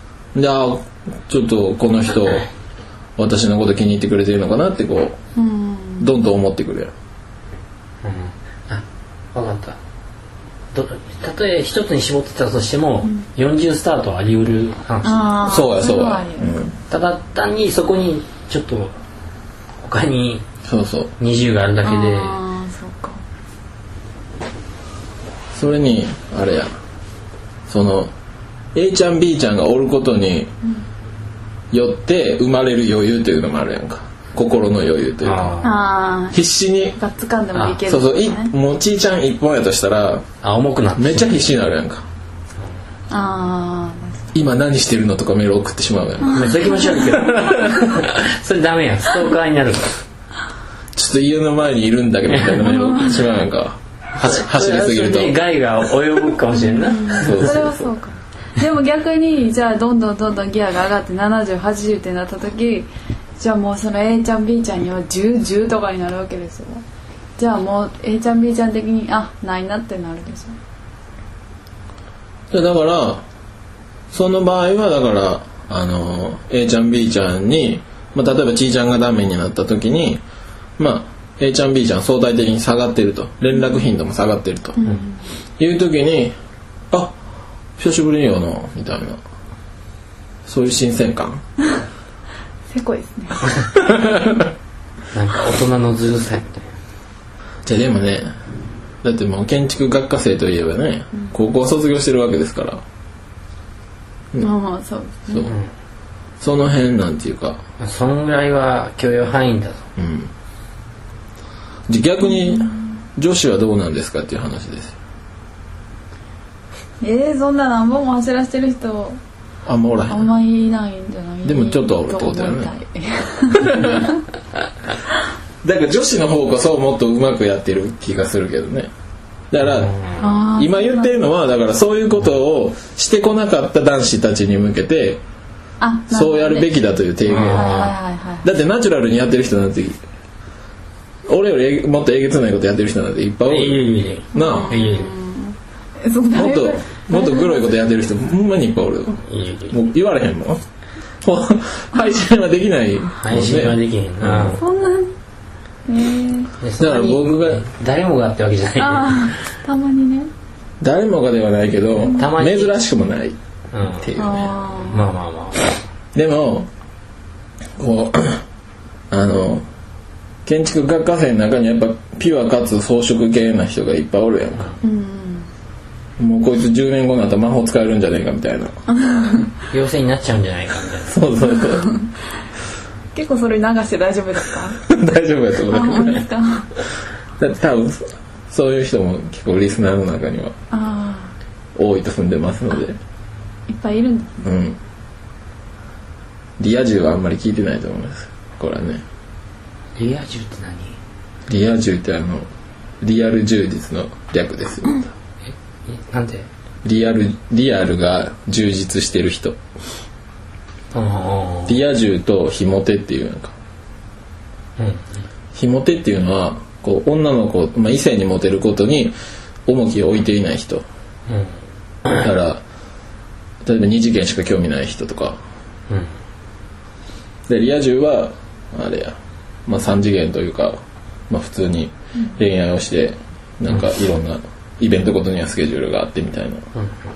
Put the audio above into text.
うであーちょっとこの人私のこと気に入ってくれてるのかなってこううんどんどん思ってくるやんあ分かったどたとえ一つに絞ってたとしても、40スタートはあり得る話ああそうやそうや、れはありうん、ただ単にそこにちょっと他にそうそう20があるだけでああそうかそれにあれやその A ちゃん B ちゃんがおることによって生まれる余裕というのもあるやんか心の余裕というかああ必死にあが掴んでもいけるそうそういねもうちいちゃん一本やとしたらあ重くなってめっちゃ必死になるやんかあ今何してるのとかメール送ってしまうやんかまあそれ気持ち悪い けどそれダメやんストーカーになるかちょっと家の前にいるんだけどみたいなメール送ってしまうやんか 走ら走りすぎるとそれで害が及ぶかもしれんなそうあそれそはうそうそうかでも逆にじゃあどんどんどんどんギアが上がって7080ってなった時じゃあもうその A ちゃん B ちゃんには1010とかになるわけですよじゃあもう A ちゃん B ちゃん的にあないなってなるでしでだからその場合はだからあの A ちゃん B ちゃんに、まあ、例えば C ちゃんがダメになった時に、まあ、A ちゃん B ちゃん相対的に下がってると連絡頻度も下がってると、いう時に「あ久しぶりよな」みたいなそういう新鮮感ょせこいですねなんか大人のずるさみたいじゃあでもねだってもう建築学科生といえばね高校卒業してるわけですからまあまあそうですそう、その辺なんていうかなそのぐらいは許容範囲だとうん、で逆に女子はどうなんですかっていう話ですよえー、そんな何本も走らせてる人あんまおらへあんんまりいないんじゃないでもちょっとあるってことやね思いたい だから女子の方こそもっとうまくやってる気がするけどねだからあー今言ってるのはだからそういうことをしてこなかった男子たちに向けてあなそうやるべききだという提言うんはいはいはいだってナチュラルにやってる人なんて俺よりえげもっとえげつないことやってる人なんていっぱいおいるいいいいいなあいいいえそんなもっともっとグロいことやってる人ほんまにいっぱいおるいいいいもう言われへんもんほ配信はできないもんね配信はできへんな、そんなえー、でそんなに僕が誰もがってわけじゃなああたまにね誰もがではないけどたまに珍しくもないっい、うん、ていうねああまあまあまでもこう あの建築学科生の中にやっぱピュアかつ装飾系な人がいっぱいおるやんかうんもうこいつ10年後になったら魔法使えるんじゃねえかみたいなあ妖精になっちゃうんじゃないかみたいなそうそうそう結構それ流して大丈夫ですか 大丈夫やとあ思う本当ですかだって多分そういう人も結構リスナーの中にはあ多いと住んでますのであいっぱいいるんだうんリア充はあんまり聞いてないと思いますこれはねリア充って何リア充ってあのリアル充実の略ですよえなんてリアルリアルが充実してる人ああリア充とひもてっていうのかうんひもてっていうのはこう女の子、まあ、異性にモテることに重きを置いていない人うんだから例えば二次元しか興味ない人とかうんでリア充はあれや、まあ、3次元というか、まあ、普通に恋愛をしてなんかいろんなイベントごとにはスケジュールがあってみたいなうん